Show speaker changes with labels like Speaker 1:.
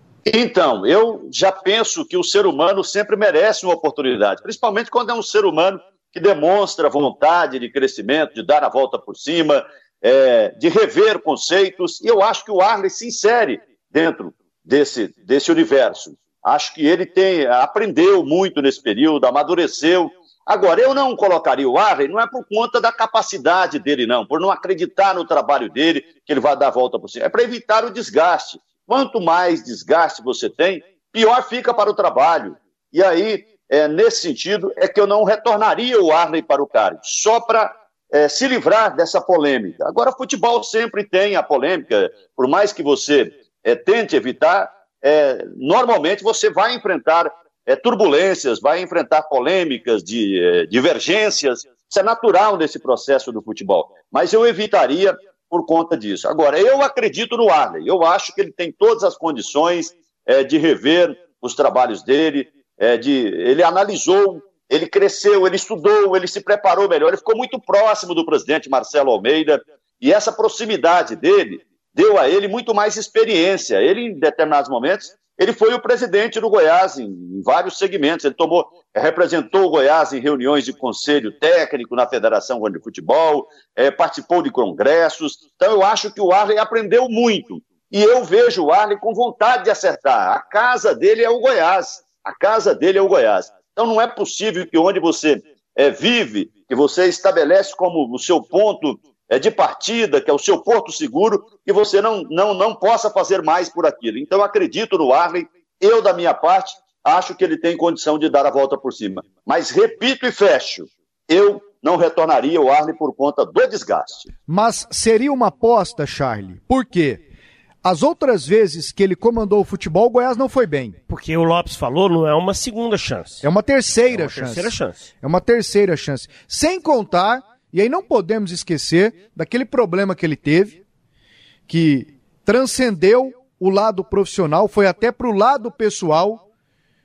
Speaker 1: Então, eu já penso que o ser humano sempre merece uma oportunidade, principalmente quando é um ser humano que demonstra vontade de crescimento, de dar a volta por cima, é, de rever conceitos, e eu acho que o Arley se insere dentro desse, desse universo. Acho que ele tem, aprendeu muito nesse período, amadureceu. Agora, eu não colocaria o Arley, não é por conta da capacidade dele, não, por não acreditar no trabalho dele, que ele vai dar a volta por cima. É para evitar o desgaste. Quanto mais desgaste você tem, pior fica para o trabalho. E aí, é, nesse sentido, é que eu não retornaria o Arley para o Cari, só para é, se livrar dessa polêmica. Agora, futebol sempre tem a polêmica, por mais que você é, tente evitar, é, normalmente você vai enfrentar é, turbulências, vai enfrentar polêmicas, de, é, divergências. Isso é natural nesse processo do futebol. Mas eu evitaria por conta disso. Agora, eu acredito no Arley, eu acho que ele tem todas as condições é, de rever os trabalhos dele, é, de, ele analisou, ele cresceu, ele estudou, ele se preparou melhor, ele ficou muito próximo do presidente Marcelo Almeida, e essa proximidade dele deu a ele muito mais experiência. Ele, em determinados momentos, ele foi o presidente do Goiás em, em vários segmentos. Ele tomou, representou o Goiás em reuniões de conselho técnico na Federação de Futebol, é, participou de congressos. Então, eu acho que o Arley aprendeu muito. E eu vejo o Arley com vontade de acertar. A casa dele é o Goiás. A casa dele é o Goiás. Então, não é possível que onde você é, vive, que você estabelece como o seu ponto é, de partida, que é o seu porto seguro, que você não, não, não possa fazer mais por aquilo. Então, acredito no Arley, eu, da minha parte, acho que ele tem condição de dar a volta por cima. Mas repito e fecho, eu não retornaria o Arley por conta do desgaste.
Speaker 2: Mas seria uma aposta, Charlie. Por quê? As outras vezes que ele comandou o futebol, o Goiás não foi bem.
Speaker 3: Porque o Lopes falou, não é uma segunda chance.
Speaker 2: É uma terceira
Speaker 3: é uma
Speaker 2: chance.
Speaker 3: Terceira chance.
Speaker 2: É uma terceira chance. Sem contar e aí não podemos esquecer daquele problema que ele teve, que transcendeu o lado profissional, foi até para o lado pessoal,